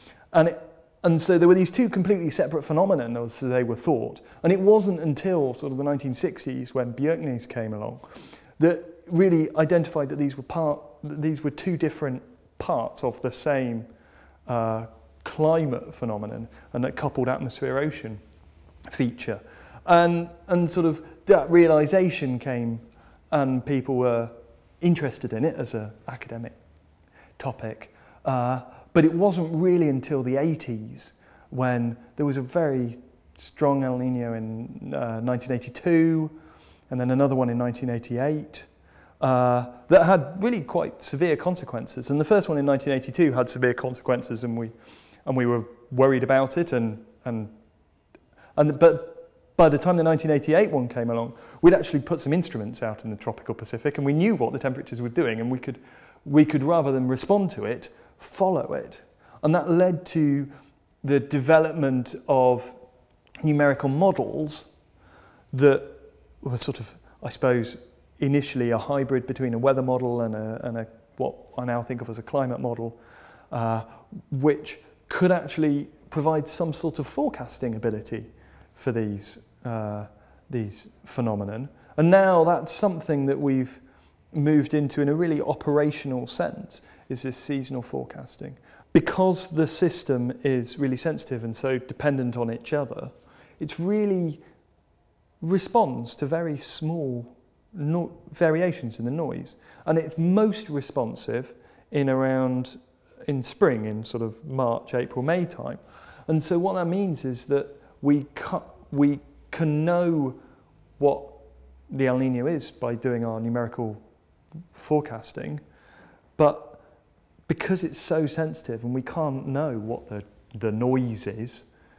And, it, and so there were these two completely separate phenomena, as they were thought. And it wasn't until sort of the 1960s when Bjerknes came along that really identified that these were part, these were two different parts of the same uh, climate phenomenon and that coupled atmosphere ocean feature. And, and sort of that realization came and people were interested in it as an academic topic. Uh, but it wasn't really until the 80s when there was a very strong El Nino in uh, 1982 and then another one in 1988 uh, that had really quite severe consequences. And the first one in 1982 had severe consequences and we and we were worried about it. And, and, and, but by the time the 1988 one came along, we'd actually put some instruments out in the tropical Pacific and we knew what the temperatures were doing and we could, we could rather than respond to it, follow it. And that led to the development of numerical models that were sort of, I suppose, initially a hybrid between a weather model and a, and a what I now think of as a climate model, uh, which could actually provide some sort of forecasting ability for these, uh, these phenomenon. And now that's something that we've moved into in a really operational sense, is this seasonal forecasting. Because the system is really sensitive and so dependent on each other, it really responds to very small no variations in the noise. And it's most responsive in around in spring, in sort of March, April, May time. And so what that means is that we, we can know what the El Nino is by doing our numerical forecasting, but because it's so sensitive and we can't know what the, the noise is,